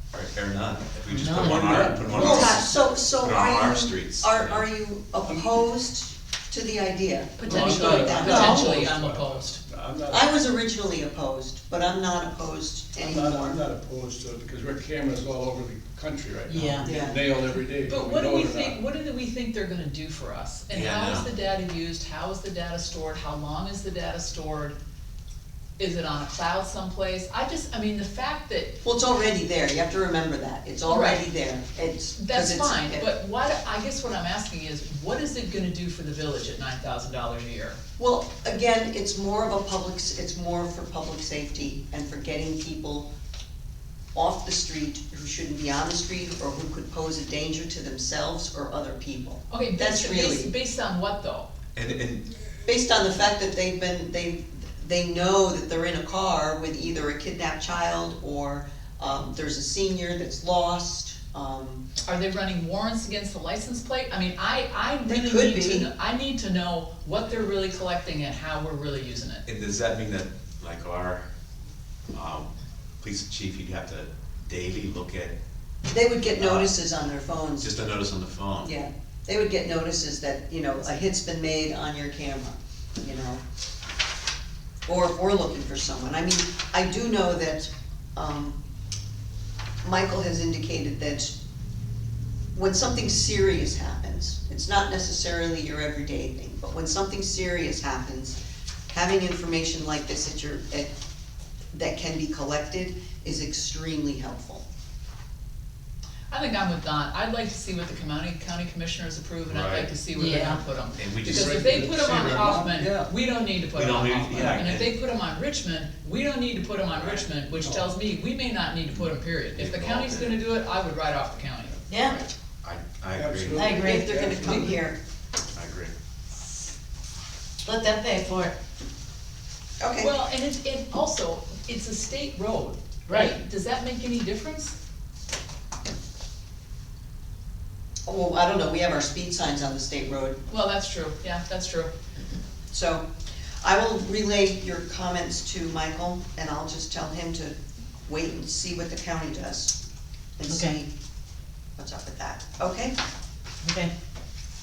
or, or none, if we just put None. one on our, put one on Well, our. so, so put it on are our you, streets, are, you know. are you opposed to the idea? Well, Potentially, I'm not- potentially, I'm opposed. I'm not, I was originally opposed, but I'm not opposed I'm not, I'm anymore. not opposed to it, because we're cameras all over the country right now. Yeah. Yeah. Nailed every day. But what do know it or we not. think, what do we think they're gonna do for us? And Yeah, I how is know. the data used, how is the data stored, how long is the data stored? Is it on a cloud someplace? I just, I mean, the fact that, Well, it's already there, you have to remember that, it's already there, it's. 'cause that's it's- fine, but what, I guess what I'm asking is, what is it gonna do for the village at nine thousand dollars a year? Well, again, it's more of a public, s- it's more for public safety and for getting people off the street who shouldn't be on the street or who could pose a danger to themselves or other people. Okay, That's based, really- based, based on what though? And, and, Based on the fact that they've been, they, they know that they're in a car with either a kidnapped child or, um, there's a senior that's lost, um, Are they running warrants against the license plate? I mean, I, I They really could need be. to, kn- I need to know what they're really collecting and how we're really using it. and does that mean that, like, our, um, police chief, you'd have to daily look at, they would get notices on their phones. just a notice on the phone? Yeah, they would get notices that, you know, a hit's been made on your camera, you know? Or if we're looking for someone, I mean, I do know that, um, Michael has indicated that when something serious happens, it's not necessarily your everyday thing, but when something serious happens, having information like this at your, at, that can be collected is extremely helpful. I think I'm with Don, I'd like to see what the county, county commissioners approve, and I'd like Right. to see where they're gonna Yeah. put them. And we just- Because if they put them on Yeah. Yeah. Hoffman, we don't need to We put them don't on need- Hoffman, yeah, and if and- they put them on Richmond, we don't need to put them on Right. Richmond, which No. tells me we may not need to put them, period. If the Involved county's in gonna do it, I would write off the county. Yeah. I, I agree, Absolutely. I agree. If they're gonna come here. I agree. Let them pay for it. Okay. Well, and it's, it also, it's a state road, right? Right. Does that make any difference? Well, Oh, I don't know, we have our speed signs on the state road, Well, that's true, yeah, that's true. so I will relay your comments to Michael, and I'll just tell him to wait and see what the county does. And Okay. see what's up with that, okay? Okay.